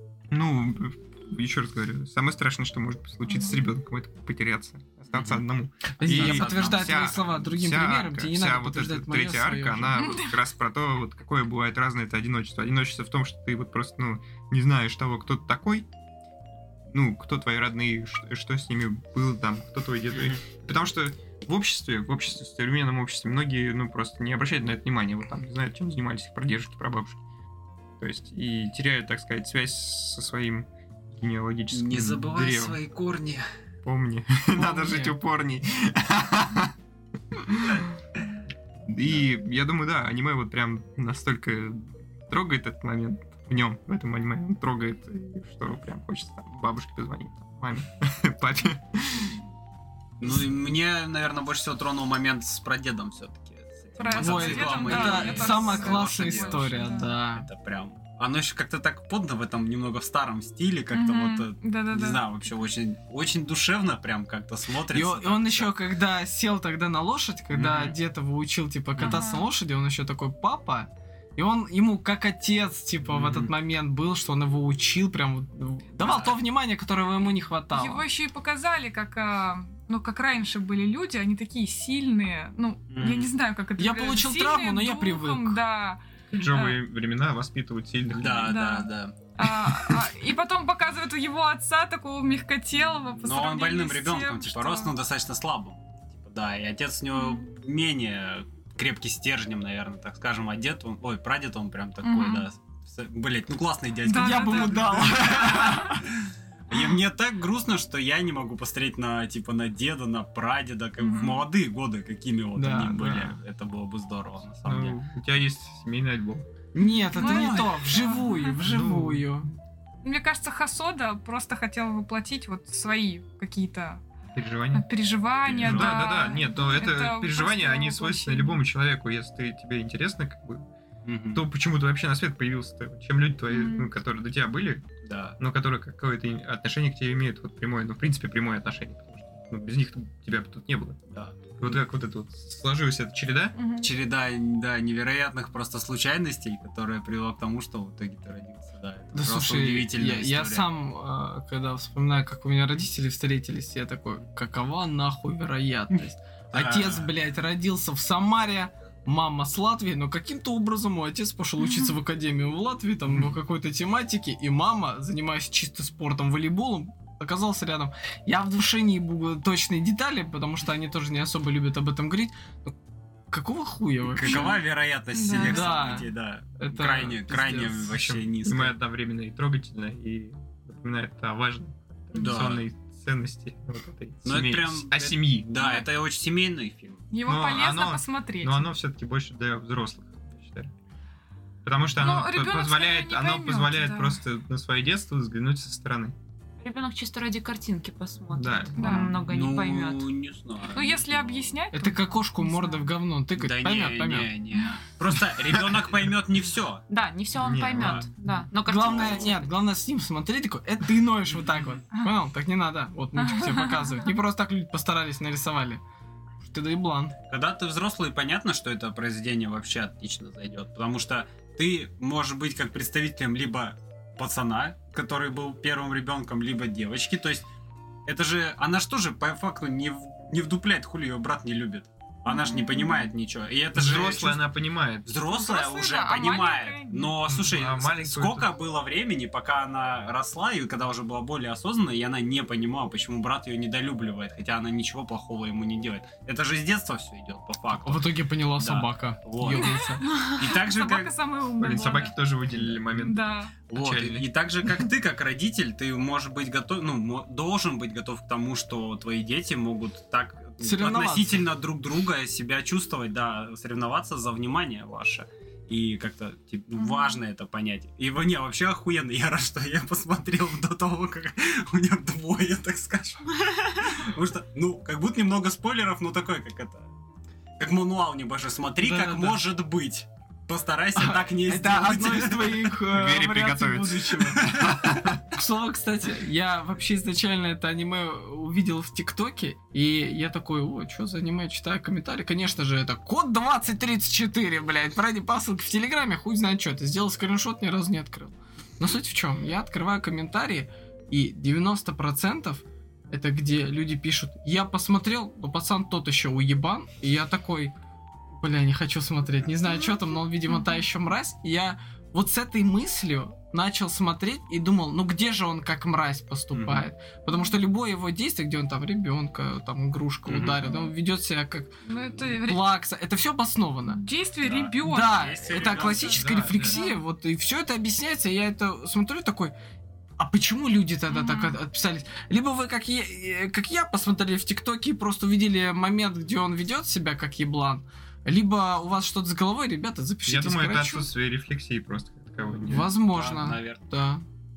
Ну, еще раз говорю, самое страшное, что может случиться с ребенком, это потеряться, остаться Мгм. одному. И я И подтверждаю вся- твои слова другим вся примером, арка, тебе не вся надо вот подтверждать эта мое, третья свое арка, уже. она вот как раз про то, вот какое бывает разное это одиночество. Одиночество в том, что ты вот просто, ну, не знаешь того, кто ты такой, ну, кто твои родные, ш- что, с ними было там, кто твой дед. Потому что в обществе, в обществе, в современном обществе многие, ну, просто не обращают на это внимания, вот там не знают, чем занимались их прадедушки, прабабушки. То есть, и теряют, так сказать, связь со своим генеалогическим Не забывай древом. свои корни. Помни. Надо жить упорней. И я думаю, да, аниме вот прям настолько трогает этот момент в нем, в этом аниме. Он трогает, и что прям хочется там бабушке позвонить, там, маме, папе. Ну, и мне, наверное, больше всего тронул момент с прадедом все-таки. Про- Ой, С отцветом, это да, самая это классная с- история, очень, да. Это прям Оно еще как-то так подно в этом немного в старом стиле, как-то Мгм. вот, э, не Да-да-да. знаю, вообще очень, очень душевно прям как-то смотрится. И он, и так он всё. еще, когда сел тогда на лошадь, когда Мгм. дед его учил, типа, кататься Ага. на лошади, он еще такой папа. И он ему как отец, типа, в этот Мгм. момент был, что он его учил, прям вот, ну, давал то внимание, которого ему не хватало. Его еще и показали, как, а, ну, как раньше были люди, они такие сильные. Ну, я Мгм. не знаю, как это Я говорят, получил сильные травму, но я духом, привык. Да. Джовые времена воспитывают сильных Да, Да. да, да. А, а, и потом показывают его отца, такого мягкотелого. А по Но он сравнению больным с ребенком, тем, типа, что- рос, ну, достаточно слабым. Типа, да, и отец у него менее крепкий стержнем, наверное, так скажем, одет он, ой, прадед он прям такой, Мгм. да. С- Блять, ну классный дядька. Да, Я да, бы да. ему дал. И мне так грустно, что я не могу посмотреть на, типа, на деда, на прадеда, как в Мгм. молодые годы, какими вот Да, они да. были. Это было бы здорово, на самом деле. Ну, у тебя есть семейный альбом. Нет, это Ну, не то. Вживую, вживую. Мне кажется, Хасода просто хотел воплотить вот свои какие-то Переживания. переживания. Да, да, да. Нет, но это, Это переживания, просто они свойственны очень- любому человеку. Если ты, тебе интересно, как бы, Мгм. то почему ты вообще на свет появился-то? Чем люди твои, Мгм. ну, которые до тебя были, Да. но которые какое-то и- отношение к тебе имеют, вот прямое, ну, в принципе, прямое отношение, потому что ну, без них т- тебя бы тут не было. Да. И Вот как вот эта вот сложилась эта череда, Мгм. Череда, да, невероятных просто случайностей, которая привела к тому, что в итоге ты родился. Да, это Да просто слушай, удивительная я, я история. сам, э, когда вспоминаю, как у меня родители встретились, я такой, какова нахуй вероятность? Отец, Да. блядь, родился в Самаре, мама с Латвии, но каким-то образом мой отец пошел учиться в академию в Латвии, там, по какой-то тематике, и мама, занимаясь чисто спортом, волейболом, оказался рядом. Я в душе не буду точные детали, потому что они тоже не особо любят об этом говорить. Но какого хуя вообще? Какова вероятность Да. этих Да. событий, да. Это крайне, пиздец. крайне вообще Вообще низко. мы одновременно и трогательно, и напоминает о важной традиционной ценности вот этой Ну, это семей- прям- о семьи. Да, это очень семейный фильм. Его но полезно оно- посмотреть. Но оно все-таки больше для взрослых, я считаю. Потому что Ну, оно п- ребёнок, позволяет, скорее, не оно поймёт, позволяет да. просто на свое детство взглянуть со стороны. Ребенок чисто ради картинки посмотрит. Да. Он Да. много не поймет. Ну, не знаю. Ну, если объяснять, Это как кошку Не морда знаю. в говно тыкать. Да поймет, не, поймет. не, не. Просто ребенок поймет не все. Да, не все он Не, поймет. Да. Но картинка Главное, зацепит. нет, главное с ним смотреть такой, это ты ноешь вот так вот. Понял? Так не надо. Вот мультик тебе показывают. Не просто так люди постарались, нарисовали. Ты доеблан. Когда ты взрослый, понятно, что это произведение вообще отлично зайдет, потому что ты можешь быть как представителем либо пацана, который был первым ребенком, либо девочки. То есть это же, она же тоже по факту не, в- не вдупляет, хули ее брат не любит. Она же не понимает ничего. И это же Взрослая чувство- она понимает. Взрослая Взрослая, уже да, а понимает. маленькая Но слушай, А с- маленькую сколько это- было времени, пока она росла, и когда уже была более осознанной, и она не понимала, почему брат ее недолюбливает, хотя она ничего плохого ему не делает. Это же с детства все идет, по факту. А В итоге поняла Да. собака. Вот. Ёбнулся. И так же, собака как... самая умная. Блин, собаки тоже выделили момент. Да. Вот, и, Отчаянный. и так же, как ты, как родитель, ты можешь быть готов, ну, мо- должен быть готов к тому, что твои дети могут так Соревноваться. относительно друг друга себя чувствовать, да, соревноваться за внимание ваше. И как-то типа, ну, Мгм. важно это понять. И во- не, вообще охуенно. Я рад, что я посмотрел до того, как у меня двое, так скажем. Потому что, ну, как будто немного спойлеров, но такой, как это. Как мануал небольшой. Смотри, Да, как да. может быть. Постарайся так не сделать. Это одно из твоих э, Двери вариаций приготовиться. будущего. К слову, кстати, я вообще изначально это аниме увидел в ТикТоке, и я такой, о, что за аниме, читаю комментарии. Конечно же, это код 2034, блядь, ради посылки в Телеграме, хуй знает что. Ты сделал скриншот, ни разу не открыл. Но суть в чем, я открываю комментарии, и 90% это где люди пишут, я посмотрел, но пацан тот еще уебан, и я такой, бля, не хочу смотреть, не знаю, что там, но он, видимо, та еще мразь, и я вот с этой мыслью начал смотреть и думал, ну где же он как мразь поступает? Потому что любое его действие, где он там ребенка, там игрушку Мгм. ударил, он ведет себя как Ну, это ре- плакса, это все обосновано. действие Да. ребенка. Да, Действие это ребёнка, классическая да, рефлексия, вот и все это объясняется. Я это смотрю такой. А почему люди тогда так Мгм. от- отписались? Либо вы, как я, э, как я, посмотрели в ТикТоке и просто увидели момент, где он ведет себя как еблан, либо у вас что-то с головой, ребята, Я запишитесь думаю, к это врачу. отсутствие рефлексии просто как таковой. Нет. Да, Возможно, наверное. да.